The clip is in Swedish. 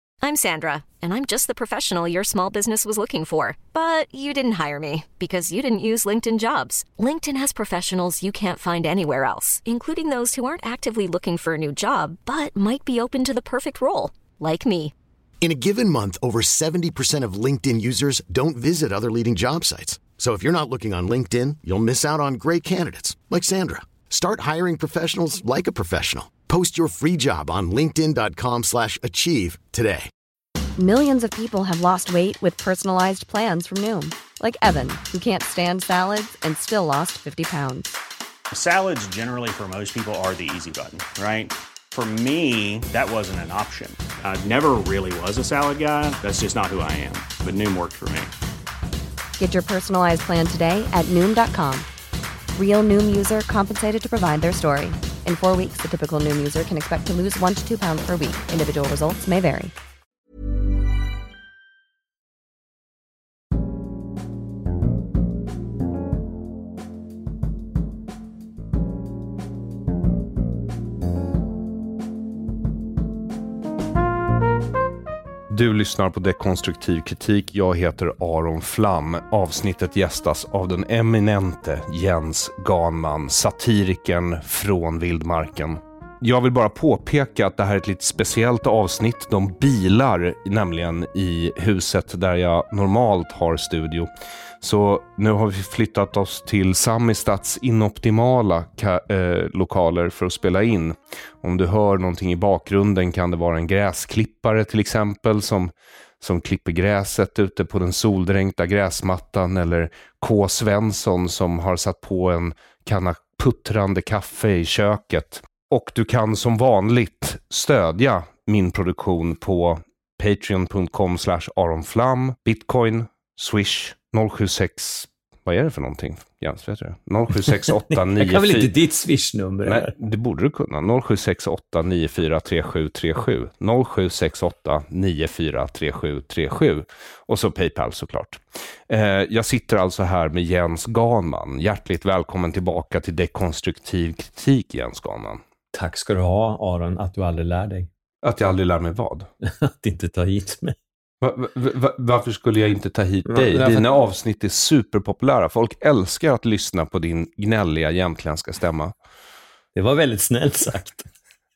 I'm Sandra, and I'm just the professional your small business was looking for. But you didn't hire me because you didn't use LinkedIn jobs. LinkedIn has professionals you can't find anywhere else, including those who aren't actively looking for a new job but might be open to the perfect role, like me. In a given month, over 70% of LinkedIn users don't visit other leading job sites. So if you're not looking on LinkedIn, you'll miss out on great candidates like Sandra. Start hiring professionals like a professional. Post your free job on linkedin.com/achieve slash achieve today. Millions of people have lost weight with personalized plans from Noom, like Evan, who can't stand salads and still lost 50 pounds. Salads, generally, for most people, are the easy button, right? For me, that wasn't an option. I never really was a salad guy. That's just not who I am. But Noom worked for me. Get your personalized plan today at Noom.com. Real Noom user compensated to provide their story. In four weeks, the typical Noom user can expect to lose one to two pounds per week. Individual results may vary. Du lyssnar på Dekonstruktiv kritik. Jag heter Aron Flam. Avsnittet gästas av den eminente Jens Ganman, satirikern från vildmarken. Jag vill bara påpeka att det här är ett lite speciellt avsnitt. De bilar nämligen i huset där jag normalt har studio. Så nu har vi flyttat oss till Samistads inoptimala ka- eh, lokaler för att spela in. Om du hör någonting i bakgrunden kan det vara en gräsklippare till exempel som, som klipper gräset ute på den soldränkta gräsmattan eller K. Svensson som har satt på en kanna puttrande kaffe i köket. Och du kan som vanligt stödja min produktion på patreon.com aronflam, bitcoin, swish 076, vad är det för någonting? Jens, vet du det? 076894... Jag kan väl inte ditt swishnummer? Nej, det borde du kunna. 0768943737. 0768943737. Och så Paypal såklart. Eh, jag sitter alltså här med Jens Ganman. Hjärtligt välkommen tillbaka till dekonstruktiv kritik, Jens Ganman. Tack ska du ha, Aron, att du aldrig lär dig. Att jag aldrig lär mig vad? att inte ta hit mig. Va, va, va, varför skulle jag inte ta hit dig? därför Dina avsnitt är superpopulära. Folk älskar att lyssna på din gnälliga jämtländska stämma. Det var väldigt snällt sagt.